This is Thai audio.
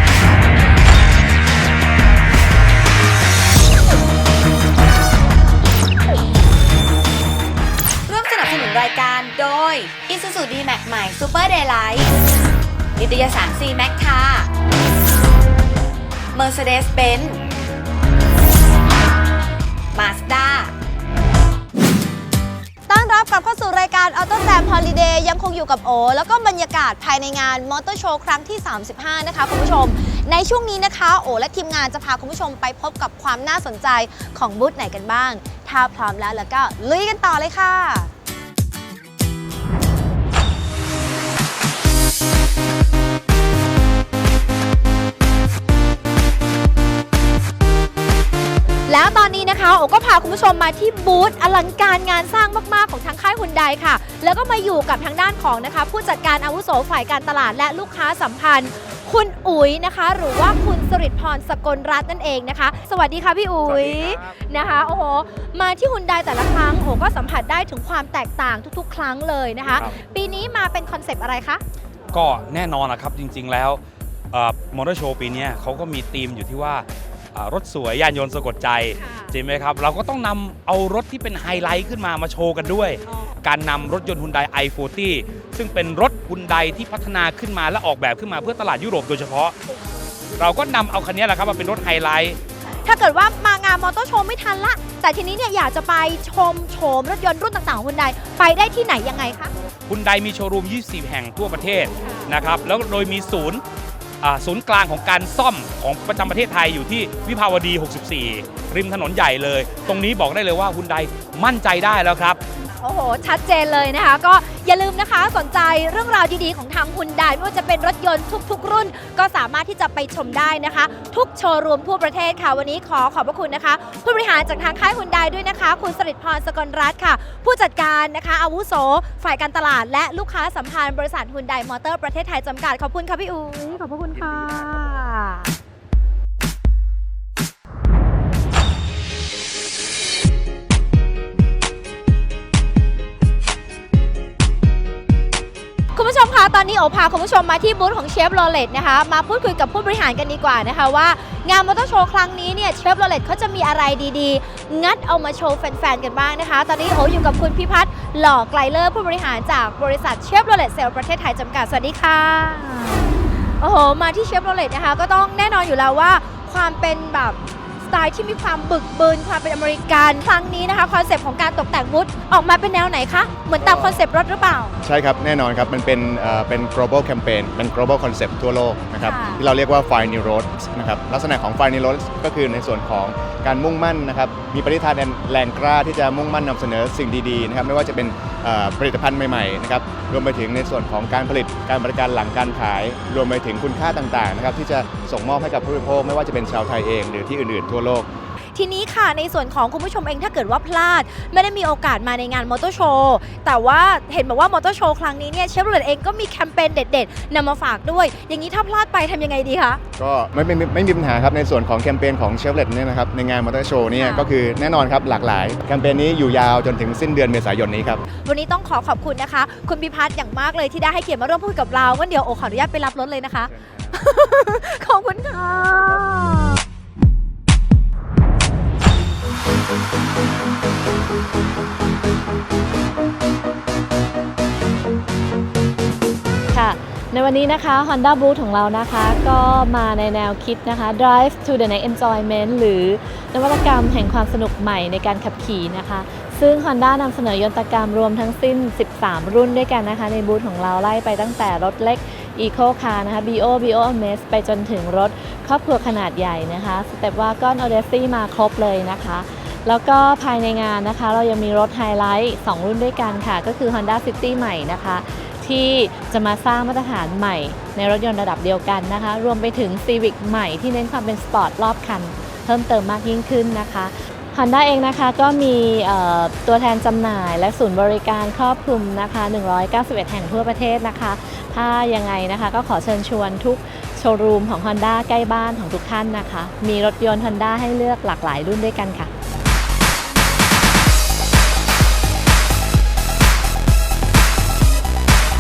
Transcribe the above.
Mercedes-Benz Mazda ต้อนรับกลับเข้าสู่รายการ Auto Jam Holiday ยังคงอยู่กับโอ แล้วก็บรรยากาศภายในงานมอเตอร์โชว์ครั้งที่ 35 นะคะคุณผู้ชม ในช่วงนี้นะคะ โอ และทีมงานจะพาคุณผู้ชมไปพบกับความน่าสนใจของบูธไหนกันบ้าง ถ้าพร้อมแล้วแล้วก็ลุยกันต่อเลยค่ะ นนี้นะคะโอก็พาคุณผู้ชมมาที่บูธอลังการงานสร้างมากๆของทางค่ายฮุนไดค่ะ แล้วก็มาอยู่กับทางด้านของนะคะ ผู้จัดการอาวุโสฝ่ายการตลาดและลูกค้าสัมพันธ์ คุณอุ๋ยนะคะ หรือว่าคุณสริตพรสกลรัตน์นั่นเองนะคะ สวัสดีค่ะพี่อุ๋ยนะคะโอ้โหมาที่ฮุนไดแต่ละครั้งโอ้ก็สัมผัสได้ถึงความแตกต่างทุก ๆ ครั้งเลยนะคะครับปีนี้มาเป็นคอนเซปต์อะไรคะก็แน่นอนนะครับจริง ๆ แล้วมอเตอร์โชว์ปีเนี้ยเขาก็มีธีมอยู่ที่ว่าเอ่อรถสวยยานยนต์สะกดใจจริงไหมครับ เราก็ต้องนำเอารถที่เป็นไฮไลท์ขึ้นมามาโชว์กันด้วยการนำรถยนต์ฮุนได i40 ซึ่งเป็นรถฮุนไดที่พัฒนาขึ้นมาและออกแบบขึ้นมาเพื่อตลาดยุโรปโดยเฉพาะ เราก็นำเอาคันนี้แหละครับมาเป็นรถไฮไลท์ ถ้าเกิดว่ามางานมอเตอร์โชว์ไม่ทันละ แต่ทีนี้เนี่ยอยากจะไปชมโฉมรถยนต์รุ่นต่างๆของฮุนไดไปได้ที่ไหนยังไงคะฮุนไดมีโชว์รูม 24 แห่งทั่วประเทศนะครับ แล้วโดยมีศูนย์อ่า ศูนย์กลางของการซ่อมของประจำประเทศไทยอยู่ที่วิภาวดี 64 ริมถนนใหญ่เลย ตรงนี้บอกได้เลยว่าฮุนไดมั่นใจได้แล้วครับ โอ้โห ชัดเจนเลยนะคะ ก็อย่าลืมนะคะสนใจเรื่องราวดีๆ ของทางฮุนไดไม่ว่าจะเป็นรถยนต์ทุก ๆ รุ่น ก็สามารถที่จะไปชมได้นะคะ ทุกโชว์รูมทั่วประเทศค่ะ วันนี้ขอขอบพระคุณนะคะ ผู้บริหารจากทางค่ายฮุนไดด้วยนะคะ คุณสริตพรสกลรัตน์ค่ะ ผู้จัดการนะคะอาวุโส ฝ่ายการตลาด และลูกค้าสัมพันธ์บริษัทฮุนไดมอเตอร์ประเทศไทยจำกัดขอบคุณค่ะพี่อู๋ขอบพระคุณค่ะ ผู้ชมคะตอนนี้โอพาคุณผู้ชมมาที่บูธของเชฟโรเลตนะคะมาพูดคุยกับผู้บริหารกันดีกว่านะคะว่างานมอเตอร์โชว์ครั้งนี้เนี่ยเชฟโรเลตเขาจะมีอะไรดีๆ งัดเอามาโชว์แฟนๆกันบ้างนะคะ ตอนนี้โออยู่กับคุณพิพัฒน์หล่อไกลเลอร์ผู้บริหารจากบริษัทเชฟโรเลตเซลล์ประเทศไทยจำกัดสวัสดีค่ะโอ้โหมาที่เชฟโรเลตนะคะก็ต้องแน่นอนอยู่แล้วว่าความเป็นแบบ ตล์ที่มีความบึกบึนความเป็นอเมริกันครั้งนี้นะคะคอนเซปต์ของการตกแต่งบูธออกมาเป็นแนวไหนคะเหมือนตามคอนเซปต์รถหรือเปล่า ใช่ครับ แน่นอนครับ มันเป็นเอ่อเป็น global campaign เป็น global concept ทั่วโลกนะครับค่ะ ที่เราเรียกว่า Fire New Road นะครับลักษณะของ Fire New Road ก็คือในส่วนของการมุ่งมั่นนะครับมีปณิธานแรงกล้าที่จะมุ่งมั่นนำเสนอสิ่งดีๆนะครับไม่ว่าจะเป็นเอ่อ ผลิตภัณฑ์ใหม่ๆนะครับรวมไปถึงในส่วนของการผลิตการบริการหลังการขาย รวมไปถึงคุณค่าต่างๆนะครับที่จะส่งมอบให้กับผู้บริโภคไม่ว่าจะเป็นชาวไทยเอง หรือที่อื่นๆทั่วโลก ทีนี้ค่ะในส่วนของคุณผู้ชมเองถ้าเกิดว่าพลาด ไม่ได้มีโอกาสมาในงานมอเตอร์โชว์แต่ว่าเห็นบอกว่ามอเตอร์โชว์ครั้งนี้เนี่ยเชฟโรเลตเองก็มีแคมเปญเด็ดๆนำมาฝากด้วย อย่างนี้ถ้าพลาดไปทำยังไงดีคะ ก็ไม่ไม่ไม่ไม่มีปัญหาครับในส่วนของแคมเปญของเชฟเลตเนี่ยนะครับในงานมอเตอร์โชว์เนี่ยค่ะ ก็คือแน่นอนครับหลากหลายแคมเปญนี้อยู่ยาวจนถึงสิ้นเดือนเมษายนนี้ครับ วันนี้ต้องขอขอบคุณนะคะ คุณพิพัฒน์อย่างมากเลยที่ได้ให้เกียรติมาร่วมพูดกับเรางั้นเดี๋ยวโอขออนุญาตไปรับรถเลยนะคะ ขอบคุณค่ะ ค่ะ ในวันนี้นะคะ Honda Booth ของเรานะคะก็มาในแนวคิดนะคะ Drive to the next enjoyment หรือนวัตกรรมแห่งความสนุกใหม่ในการขับขี่นะคะซึ่ง Honda นำเสนอยนตกรรมรวมทั้งสิ้น 13 รุ่นด้วยกันนะคะ ในบูธของเราไล่ไปตั้งแต่รถเล็ก Eco Car นะคะ BO BO Amaze ไปจนถึงรถครอบครัวขนาดใหญ่นะคะ Step Wagon Odyssey มาครบเลยนะคะ แล้วก็ภายในงานนะคะ เรายังมีรถไฮไลท์2 รุ่นด้วยกันค่ะ ก็คือ Honda City ใหม่นะคะ ที่จะมาสร้างมาตรฐานใหม่ ในรถยนต์ระดับเดียวกันนะคะ รวมไปถึง Civic ใหม่ที่เน้นความเป็นสปอร์ตรอบคัน เพิ่มเติมมากยิ่งขึ้นนะคะ Honda เองนะคะก็มีตัวแทนจำหน่ายและศูนย์บริการครอบคลุมนะคะ 191 แห่งทั่วประเทศนะคะ ถ้ายังไงนะคะก็ขอเชิญชวนทุกโชว์รูมของ Honda ใกล้บ้านของทุกท่านนะคะ มีรถยนต์ Honda ให้เลือกหลากหลายรุ่นด้วยกันค่ะ